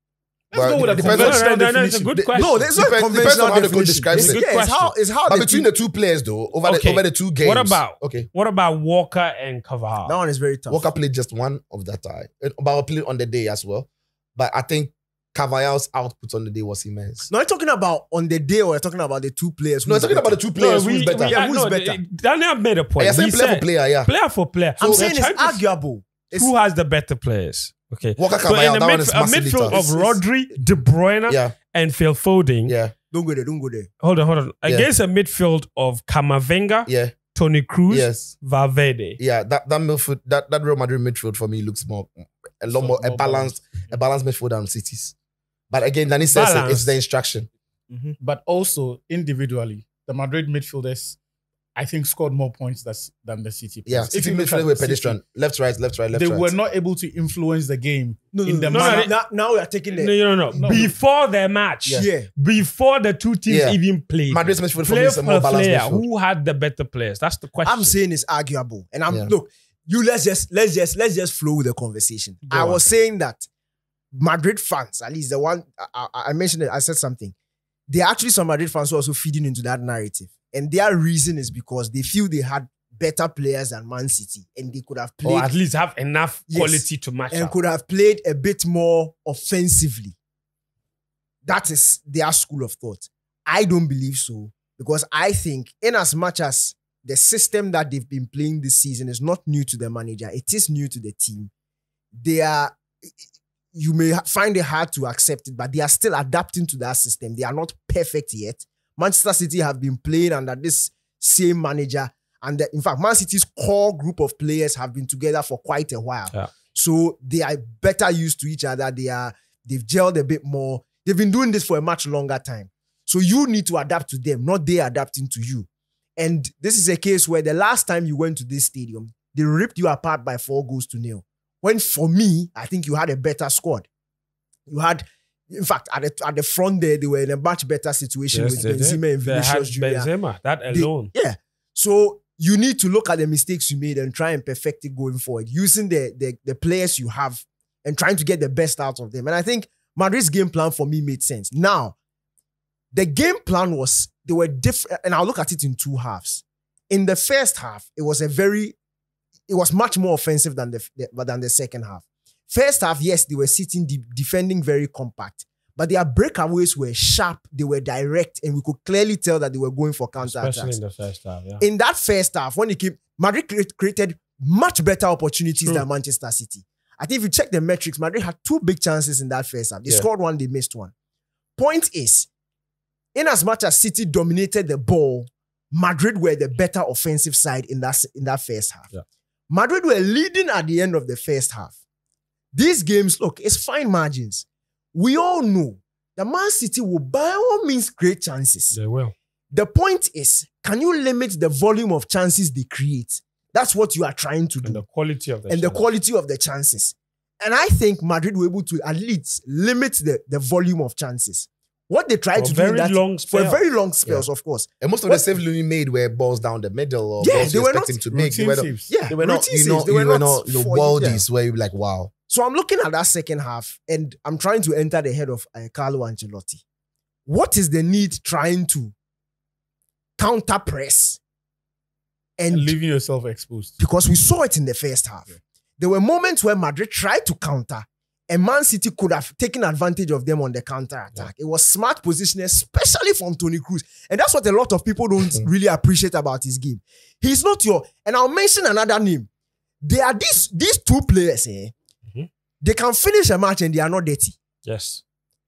Let's go with a depends- No, conventional no, no, no, it's a good question. No, there's no Depends- conventional depends on how the coach definition. describes It's- it. yeah, it's Good how it's how But between the two players, though, over Okay. the over the two games. What about- okay? What about Walker and Carvajal? that one is very tough. Walker played just one of that time, but played on the day as well. But I think Carvajal's output on the day was immense. No, I'm talking about on the day, or we're talking about the two players. No, I'm who's talking about the two players no, who's we, better. we- Yeah, who's no, better? the- Daniel made a point. I say He player said, for player, yeah. player for player. I'm saying it's arguable. It's, who has the better players? Okay. Walker So in Carvajal, the that one is midf- a massively midfield of It's- Rodri, De Bruyne, yeah, and Phil Foden. yeah, don't go there. Don't go there. Hold on, hold on. Yeah. Against a midfield of Camavinga, yeah, Toni Kroos, yes, Valverde. yeah. That that midfield, that that Real Madrid midfield for me looks more a lot So, more a more balanced a balanced midfield than City's. But again, Danny says it, it's the instruction. Mm-hmm. But also individually, the Madrid midfielders, I think, scored more points that's, than the City. Yeah, players. City you look midfield at with City, pedestrian, left, right, left, right, left, They right. were not able to influence the game No, no, in no, the no, manner. Now, now we are taking No, no, no, No. Before the match, yeah. before the two teams Yeah. even played, Madrid's midfield for me player is a more balanced player, midfield. who had the better players? That's the question. I'm saying it's arguable. And I'm Yeah. look, you let's just let's just let's just flow with the conversation. Go I on. was saying that Madrid fans, at least the one I, I, I mentioned it, I said something. There are actually some Madrid fans who are also feeding into that narrative. And their reason is because they feel they had better players than Man City and they could have or played at least have enough Yes. quality to match and up. could have played a bit more offensively. That is their school of thought. I don't believe so because I think, in as much as the system that they've been playing this season is not new to the manager, it is new to the team. they are. You may find it hard to accept it, but they are still adapting to that system. They are not perfect yet. Manchester City have been playing under this same manager, and the- in fact, Man City's core group of players have been together for quite a while. Yeah. So they are better used to each other. They are they've gelled a bit more. They've been doing this for a much longer time. So you need to adapt to them, not they adapting to you. And this is a case where the last time you went to this stadium, they ripped you apart by four goals to nil. When for me, I think you had a better squad. You had, in fact, at the, at the front there, they were in a much better situation Yes, with they did. Benzema and They Vinicius Jr. Benzema. That They- alone. yeah. So you need to look at the mistakes you made and try and perfect it going forward, using the, the, the players you have and trying to get the best out of them. And I think Madrid's game plan for me made sense. Now, the game plan was they were different, and I'll look at it in two halves. In the first half, it was a very, it was much more offensive than the, the than the second half. First half, yes, they were sitting defending very compact, but their breakaways were sharp, they were direct, and we could clearly tell that they were going for counter Especially attacks in the first half. Yeah. in that first half, when it came, Madrid create- created much better opportunities True. than Manchester City. I think if you check the metrics, Madrid had two big chances in that first half. They Yeah. scored one, they missed one. Point is, in as much as City dominated the ball, Madrid were the better offensive side in that, in that first half. Yeah. Madrid were leading at the end of the first half. These games, look, it's fine margins. We all know that Man City will by all means create chances. They will. The point is, can you limit the volume of chances they create? That's what you are trying to And do. the quality of the And the quality of the chances. And I think Madrid were able to at least limit the, the volume of chances. What they tried For to do in that, long for a very long spells, of course. And most of What- the saves Lunin made were balls down the middle or Yeah, balls they you were not him to make. They Routine were not. Yeah, they were not, you know, they you were were not not, you know, for- worldies where you're like, wow. So I'm looking at that second half, and I'm trying to enter the head of uh, Carlo Ancelotti. What is the need trying to counter press and And leaving yourself exposed. because we saw it in the first half. There were moments where Madrid tried to counter, and Man City could have taken advantage of them on the counter attack. It was smart positioning, especially from Toni Kroos, and that's what a lot of people don't really appreciate about his game. He's not your, and I'll mention another name. They are these these two players. Eh, Mhm. They can finish a match and they are not dirty, Yes.